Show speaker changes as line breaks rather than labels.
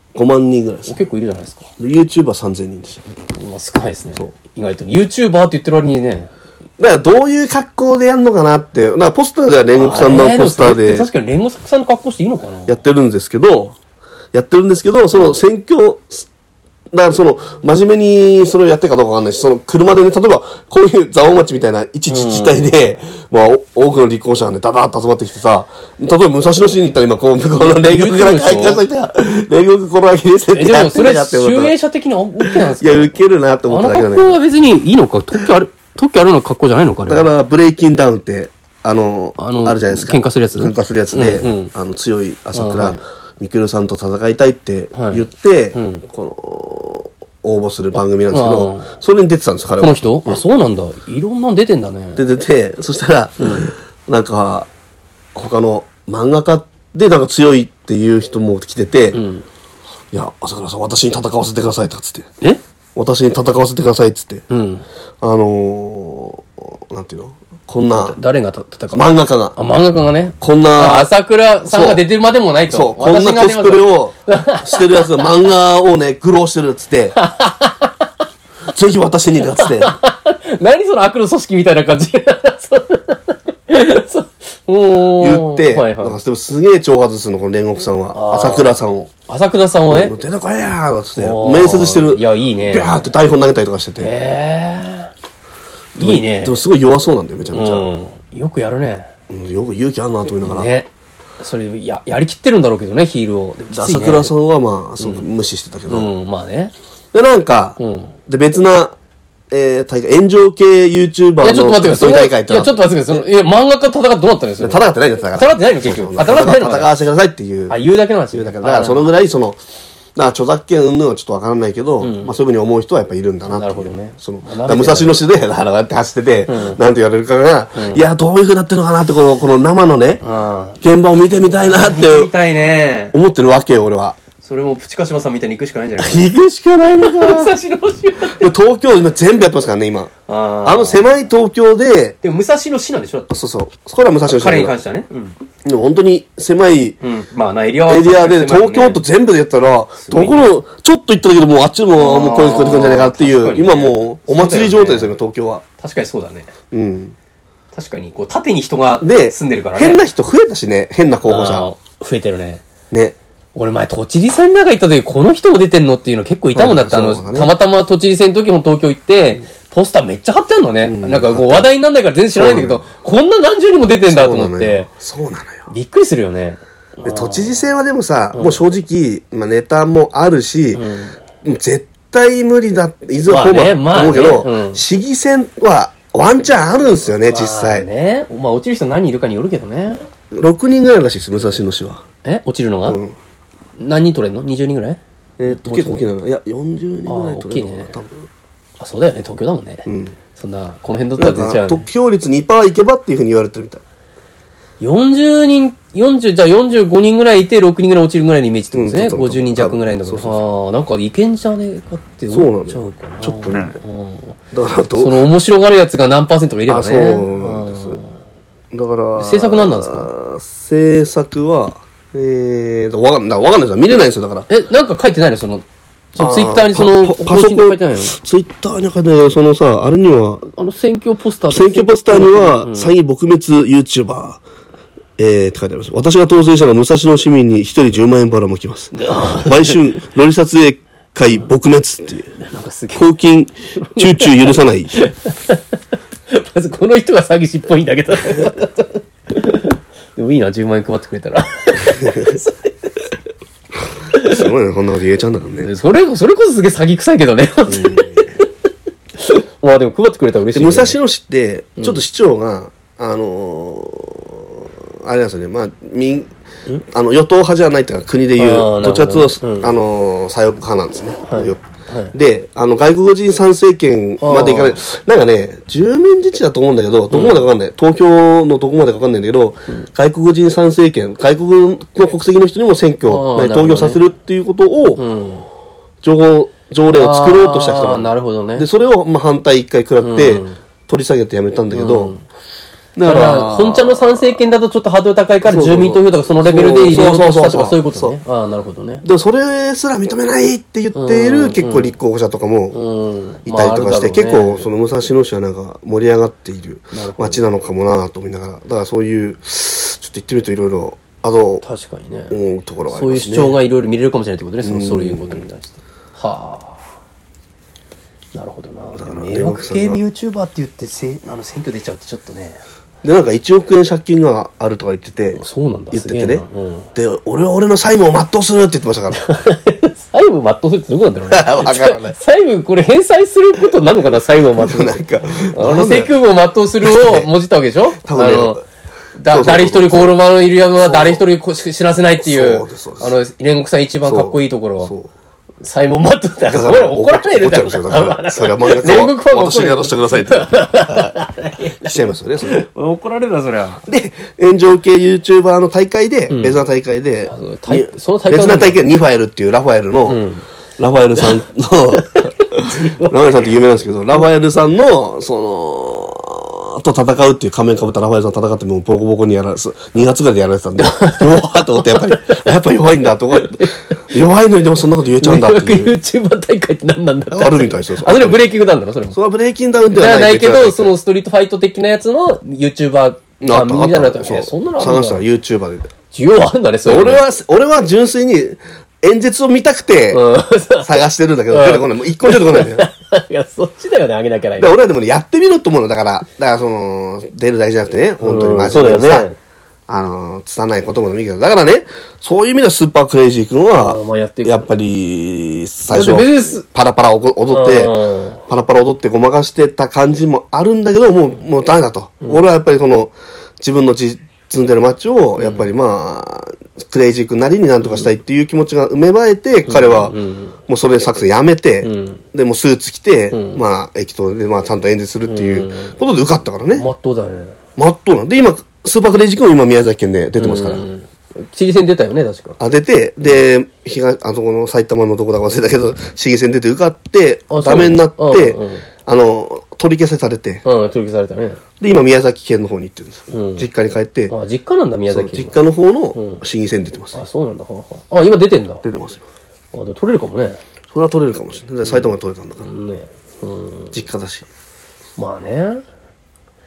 5万人ぐらいです。
結構いるじゃないですか。
で YouTuber 3000人でした。
まあ、少ないですね。意外と。YouTuber って言ってる割にね。
だからどういう格好でやるのかなって、なんかポスターでは煉獄さんの
あれ
ポスター
もそれって
で
確かに煉獄さんの格好していいのかな
やってるんですけど、やってるんですけど、その選挙、だからその、真面目にそれをやってるかどうかわかんないし、その車でね、例えば、こういう蔵王町みたいな一自治体で、まあ、お多くの立候補者がね、ダダーッと集まってきてさ、例えば武蔵野市に行ったら今、こう、向こうの煉獄から開花された、煉獄この秋ですね
え、
って
で
や
も
って
そ
る
れ、
やって思った
集
ら
英。社的に OK なんです
い
か
や、
あ
ウケるなと思っ
の
ただけだ
格
ね。
好は別にいいのか特許ある、特許あるの格好じゃないのかあれ
だ
は
から、ブレイキンダウンって、あの、あ
あの
るじゃないですか。
喧嘩するやつ
喧嘩するやつで、
うんうん
あの、強い朝
あ
倉
はい
みくるさんと戦いたいって
はい
言って、
うん
この、応募する番組なんですけど
あ、
それに出てたんですよ、彼
この
は。
人あ、そうなんだ。いろんなの出てんだね。
で出てて、そしたら、なんか、他の漫画家でなんか強いっていう人も来てて、
ん
いや、朝倉さん、私に戦わせてくださいとかっつって。
え
私に戦わせてくださいっつって。
うん。
あのー、なんていうのこんな、
誰がた戦う
漫画家が
あ、。漫画家がね。
こん
あ
な、
朝倉さんが出てるまでもないと。
そう、こんな
私が
コ
出
ス
ま
プ
す
レをしてるやつが漫画をね、苦労してるっつ って、ぜひ私にだっつって、
何その悪の組織みたいな感じ。 そうそう
言
お
っ
ー
て、
はい
なん
は
か
い。
でもすげえ挑発するの、この煉獄さんは。朝倉さんを。
朝倉さんはね。
出てこいやーっつって、
おー
面接してる。
いやいいね
ビャーって台本投げたりとかしてて。
ええいいね
で。もすごい弱そうなんだよ、めちゃめちゃ。
うん。よくやるね。
うんよく勇気あんなと思いながら。
ね。それ、や、やりきってるんだろうけどね、ヒールを。でもきついね
朝倉さんはまあ、すごく無視してたけど。
うん、まあね。
で、なんか、
ん
で、別な、えー、大会、炎上系
い
YouTuber
や、ちょっと待ってく
の
ださい。
総大会っての
いや、
が
ちょっと待ってください。そのいや、漫画家と戦ってどうなったんですよ。
戦ってないんだよ、戦って
戦ってないの結局
そうそう
あ戦ってないの
戦わせてくださいっていう。
あ、言うだけなんですよ。
だから、そのぐらい、その、な著作権云々はちょっとわからないけど、
ん
まあそういうふうに思う人はやっぱいるんだなっていう
なるほどね
その、
まあ
だから武蔵野市で、だ からこうやって走ってて、
うん
なんて言われるかが、いや、どういうふうになってるのかなって、この、この生のね、
あ
現場を見てみたいなっ
あ。み
て
たいね。
思ってるわけよ、俺は。
それもプチカシマさんみたいに行くしかないんじゃない
行くしかないのか。
武蔵野市は。
で東京、今全部やってますからね、今。
あー
あの狭い東京で、
でも武蔵野市なんでしょだって
そうそう、そこらは武蔵野市だ
彼
け
に
ど
関してはね。うん。
でも本当に狭いエ
うん。まあな、エリアは。
リアで、東京都全部でやったら、どこの、ちょっと行っただけでもうあっちも、もう声聞こえてくるんじゃないかってい
あー
う、今もう、お祭り状態で
そう
す
だ
よ、今東京は。
確かにそうだね。
うん。
確かに、こう、縦に人が
で、
住んでるからね。
変な人増えたしね、変な候補
あ
者。
ー増えてるね。
ね。
俺前、都知事選なんか行った時、この人も出てんのっていうの結構いたもんだって、
う
あ
ん
の、
そうだね
たまたま都知事選の時も東京行って、ポスターめっちゃ貼ってあるのね。なんかこう話題になんないから全然知らないんだけど、こんな何十人も出てんだと思って、
そうなのよ。
びっくりするよね。
で都知事選はでもさ、もう正直、まあ、ネタもあるし、もう絶対無理だ伊豆はこうだと
まあ
思
ね
うけど、
まあねうん
市議選はワンチャンあるんですよね、実際、
まあね。まあ落ちる人何人いるかによるけどね。
6人ぐらいらしいです武蔵野市は、
え落ちるのが、
うん
何人取れんの ?20 人ぐらい
えー、と結構大きいなのいや40人ぐらい取れるのかな、多
あー
分
あ、そうだよね。東京だもんね。
ん
そんな、この辺だ
な
っ
ん
たら出
か
ちゃうよね、
得票率2%いけばっていうふうに言われてるみたい、
40人、40、じゃあ45人ぐらいいて、6人ぐらい落ちるぐらいのイメージってこと
うん
です
そ
ね。
うそうそう
50人弱ぐらいのとこ
そう
ああ、なんかいけんじゃねえかって
そうな
思
の
っちゃう
よ
かな。
ちょっとね、
うん
だからど
その面白がるやつが何パーセントかいれば
あ
ね。
そうなんですだから
制作何なんですか
制作はえーとわかんないわかんないですよ見れないんですよだから
うんえ、なんか書いてないのその、そのツイッターにそ
あ
の、
パ
方
パソコ
針
ン
とか書いてないの
ツイッターに書いてないそのさ、あれには、
あの選挙ポスターとか
選挙ポスターには、詐欺撲滅 YouTuber、えー、って書いてあります。私が当選したら武蔵野市民に一人10万円払いもきます。毎春、乗り撮影会撲滅っていう。
なんかすげえ。
公金、チューチュー許さない。
まずこの人が詐欺師っぽいんだけど。 でもいいな、10万円配ってく れたら。
すごいね、こんなこと言えちゃうんだからね。
それ、それこそすげえ詐欺臭いけどね。本当に まあでも配ってくれたら嬉
で
しい、ね。
武蔵野市って、ちょっと市長が、あのーあれなんですよね、まあ、民、あの、与党派じゃないっていうか、国でいう、
あーな
ど
るほど
ちらかというと、
うん
あのー左翼派なんですね。
い
よ
は
で、あの、外国人参政権までいかない
あ。
なんかね、住民自治だと思うんだけど、どこまでかわかんない。東京のどこまでかわかんないんだけど、外国人参政権、外国の国籍の人にも選挙、
あー
ね
なるほど
投
ね
票させるっていうこと
う
を、
ん。
条項、条例を作ろうとした人
あ
な
ー
んだ
なるほどね。
で、それを、まあ、反対一回食らって、
うん
取り下げてやめたんだけど、
だ
だ
か、
からら、
本茶の参政権だとちょっとハードル高いから、住民投票とかそのレベルで入れようとしたとか、そういうことね。ああ、なるほどね。
でもそれすら認めないって言っている、結構立候補者とかも
うん。
いたりとかして、
まああるだろうね
結構その武蔵野市はなんか盛り上がっている街なのかもなと思いながら、だからそういう、ちょっと行ってみるといろいろ、あの、
確かにね。
思うところはあり
そうい
ま
う
す
主
ね。
張がいろいろ見れるかもしれないってことね、そのそういうことに対して。はあ。なるほどな。迷惑系 YouTuber って言ってせ、あの、選挙出ちゃうってちょっとね。
で、なんか1億円借金があるとか言ってて、
そうなんだ、
言っ
す
て
げえ
て
な。
ね、
うん。
で、俺は俺の債務を全うするって言ってましたから。
債務全うするってどういう ことなんだろうね
わからない
債務、これ返済することなのかな債務を全 う
な
す
ん
る。
か、
あの、請求分を全うするをもじったわけでしょ
多分ね
あの、
そ
だ
うそう
誰一人コールマンのいるやは誰一人こし知らせないっていう、
そうですそうです
あの、煉獄さん一番かっこいいとこ
そう
ろ。債務全うって、だからそれ怒らないで
怒っち
だ
ゃ
か
うん
ら
ですよ。だから、そ れは漫画
煉獄ファンが
私
怒
に
る
やらせてくださいって。 はいしちゃいますよね、それ。
怒られるな、そりゃ。
で、炎上系 YouTuber の大会で、別な大会で
そう、大
に
その大会
別な大会でニファエルっていうラファエルの、ラファエルさ んの、ラファエルさんって有名なんですけど、ラファエルさんの、その、と戦うっていう仮面かぶったラファエルさんと戦ってもうボコボコにやられす、2月ぐらいでやられて たんで、弱ーと思って、やっぱり、やっぱ弱いんだと思って、弱いのにでもそんなこと言えちゃうん
煉
だっ
獄
ていう。
YouTuber 大会って何なんだって
あるみたいですよ
あ、それはブレーキングなんだろ、それも。
それはブレイキンダウンで
じ
は
ゃ
ない
ないけ
別
ど、
な
そのストリートファイト的なやつの YouTuber
あった、あ
みたいな
っ
の
た。
とか、そんなのある
探
ん
した
だ
ら。YouTuber で。
需要あるんだね、それ。
俺、は、俺は純粋に演説を見たくて、
うん
探してるんだけど、
うん
出てこない。もう一個も出てこないんだよ。
いや、そっちだよね、あげなきゃない
で。俺はでもね、やってみると思うの。だから、だからその、出る大事じゃなくてね、本当に
うん
真面目に
そうだ
さ、
よね
あの、つたないこともでもいいけど、だからね、そういう意味ではスーパークレイジー君は
あ、まあやっていく
やっぱり、最
だって別に
初
す、
パラパラおこ踊って
うん、
パラパラ踊ってごまかしてた感じもあるんだけど、もう、もうダメだと。俺はやっぱりその、自分のじ住んでる町を、やっぱりまあ、クレイジー君なりになんとかしたいっていう気持ちが芽生えて、彼は、もうそれ作戦やめて、
ん
で、もうスーツ着て、まあ、駅頭で、まあ、ちゃんと演説するっていうことで受かったからね。
まっとうだね。
まっとうなんで、今、スーパークレイジー君も今宮崎県で出てますから。
知事選出たよね、確か。
あ、出て、で、東、あそこの埼玉のどこだか忘れたけど、市議選出て受かって
あそう、
ダメになって、
うんうん
あの、取り消せされて、
うん、取り消されたね。
で、今宮崎県の方に行ってるんです。
うん
実家に帰って、
あ、実家なんだ、宮
その
崎
実家
県
の方の市議選出てます。
は。あ、そうなんだ。はあはああ、今出てんだ。あ、
出てますよ。
で取れるかもね。
それは取れるかもしれない。埼玉で取れたんだから。
ね。うん。
実家だし。
まあね。